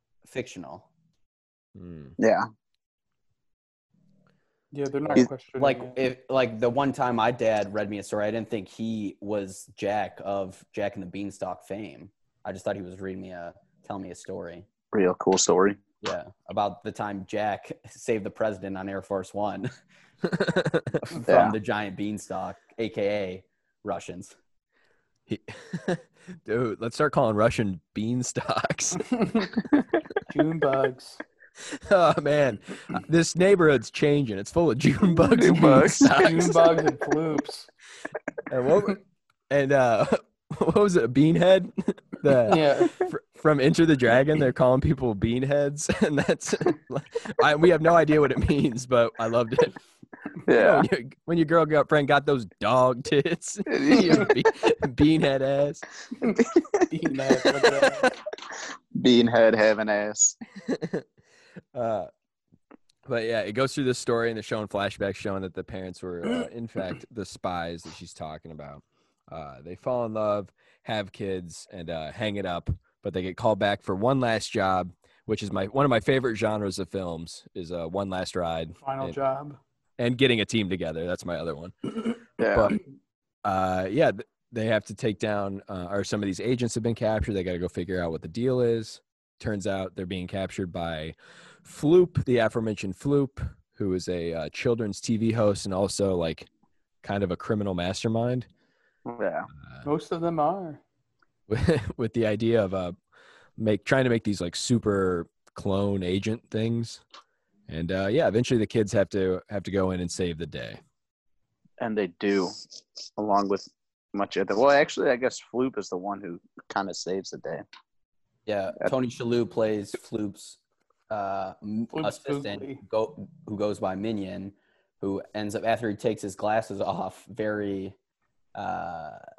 fictional. Hmm. Yeah. Yeah, they're not Is- questioning. like it. if like the one time my dad read me a story i didn't think he was jack of jack and the beanstalk fame i just thought he was reading me a telling me a story Real cool story. yeah about the time jack saved the president on air force one from Yeah. the giant beanstalk aka russians He- Dude, let's start calling Russian bean stocks. June bugs. oh man, this neighborhood's changing. It's full of June bugs and bean bugs. stocks. June bugs and floops. and what, and, uh, what was it? A beanhead? The, Yeah. fr- from Enter the Dragon, they're calling people beanheads, and that's I, we have no idea what it means, but I loved it. Yeah. When, your, when your girl got friend got those dog tits, Oh. your be, beanhead ass. Eating that, but, uh, Beanhead having ass. Uh, but yeah, it goes through this story and they're showing flashbacks showing that the parents were, uh, in fact, the spies that she's talking about. Uh, they fall in love, have kids, and uh, hang it up, but they get called back for one last job, which is my one of my favorite genres of films is uh, one last ride Final and, job. and getting a team together. That's my other one. Yeah. But uh, yeah, th- they have to take down, uh, or some of these agents have been captured. They got to go figure out what the deal is. Turns out they're being captured by Floop, the aforementioned Floop, who is a uh, children's TV host and also like kind of a criminal mastermind. Yeah. Uh, Most of them are. with, with the idea of uh, make trying to make these like super clone agent things, and uh, yeah, eventually the kids have to have to go in and save the day. And they do, along with much other. Well, actually, I guess Floop is the one who kind of saves the day. Yeah, Yep. Tony Shalhoub plays Floop's uh, m- Floop's assistant, Floopy. who go, who goes by Minion, who ends up after he takes his glasses off, very uh,